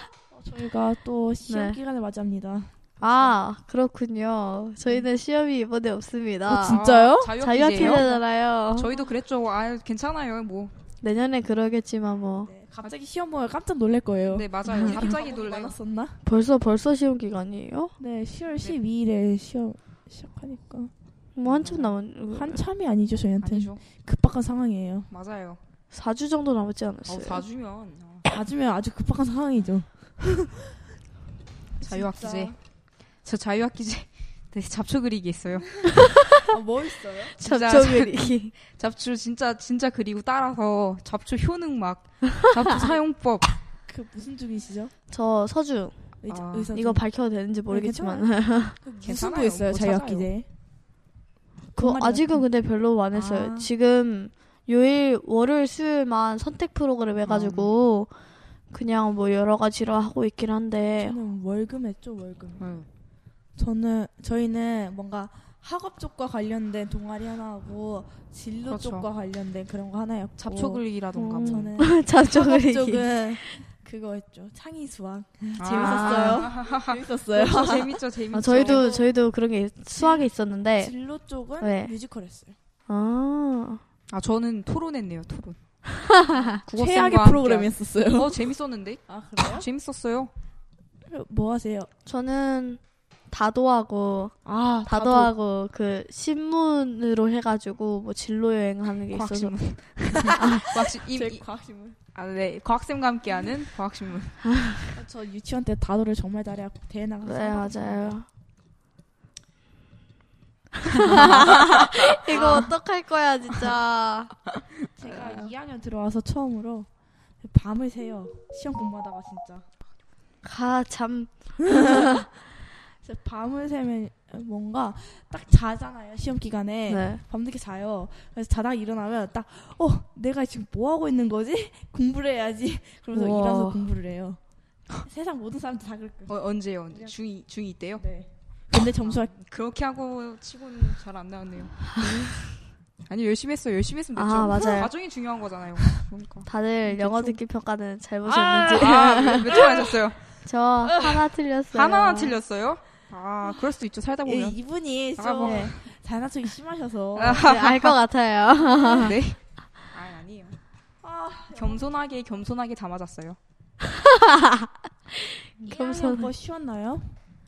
어, 저희가 또 시험 네. 기간을 맞이합니다. 아, 그렇군요. 저희는 시험이 이번에 없습니다. 어, 진짜? 진짜요? 아, 자유학기제예요? 자유학기잖아요. 저희도 그랬죠. 아, 괜찮아요. 뭐. 내년에 그러겠지만 뭐 네, 갑자기 시험 보면 깜짝 놀랄 거예요. 네, 맞아요. 갑자기 놀래요. 많았었나? 벌써 벌써 시험 기간이에요? 네, 10월 12일에 시험 시작하니까. 뭐 한참 남은 한참이 아니죠 저희한테 아니죠. 급박한 상황이에요 맞아요. 4주 정도 남았지 어, 않았어요. 4주면 어, 맞으면 아주 급박한 상황이죠 자유학기제. 저 자유학기제 되게 잡초 그리기 있어요. 아뭐 있어요? 진짜 접촉이 잡초 진짜 진짜 그리고 따라서 잡초 효능 막 잡초 사용법 그 무슨 중이시죠? 저 서주 의자, 아, 의사 이거 중. 밝혀도 되는지 모르겠지만 그 무슨 거 괜찮아요. 있어요 뭐 자유학기제 그거 동아리 아직은 같은 근데 별로 안 했어요. 아. 지금 요일 월요일 수요일만 선택 프로그램 해가지고 그냥 뭐 여러 가지로 하고 있긴 한데 저는 월금 했죠 월금 응. 네. 저는 저희는 뭔가 학업 쪽과 관련된 동아리 하나 하고 진로 그렇죠. 쪽과 관련된 그런 거 하나였고 잡초 그리기라던가 뭐. 저는 자쪽을 학업 쪽은 그거 했죠 창의 수학 재밌었어요 재밌었어요 아, 재밌죠, 재밌죠. 아, 저희도 저희도 그런 게 수학에 있었는데 진로 쪽은 네. 뮤지컬 했어요 아 아 저는 토론했네요, 토론. 국어 최악의 쌤과 프로그램 함께한- 했었어요 어 재밌었는데 아 그래요? 재밌었어요. 뭐 하세요? 저는 다도하고 아 다도하고 그 신문으로 해가지고 뭐 진로 여행하는 게 있어서 과학신문. 과학신 임, 이- 그 과학신문 아, 네. 과학쌤과 함께하는 과학신문. 저 유치원 때 다도를 정말 잘해갖고 대회 나가서 네 맞아요. 이거 어떡할 거야 진짜. 제가 2학년 들어와서 처음으로 밤을 새요 시험 공부하다가 진짜 아참 진짜 밤을 새면 뭔가 딱 자잖아요 시험 기간에 네. 밤늦게 자요 그래서 자다가 일어나면 딱 어 내가 지금 뭐 하고 있는 거지 공부를 해야지 그러면서 우와. 일어나서 공부를 해요 세상 모든 사람들 다 그럴 거예요 어, 언제요? 언제? 중2, 중2 때요? 네 근데 점수가 그렇게 하고 치고는 잘 안 나왔네요. 아니 열심히 했어요. 열심히 했으면 아, 됐죠. 맞아요. 과정이 중요한 거잖아요. 그러니까. 다들 영어 듣기 평가는 잘 보셨는지 아몇점 하셨어요? 저 하나 틀렸어요. 하나만 틀렸어요? 아 그럴 수도 있죠. 살다 예, 보면. 이분이 좀 아, 뭐. 네. 자나촉이 심하셔서 아, 네, 알것 같아요. 네. 아 아니에요. 겸손하게 겸손하게 다 맞았어요. 겸손해. 겸손 뭐 쉬웠나요?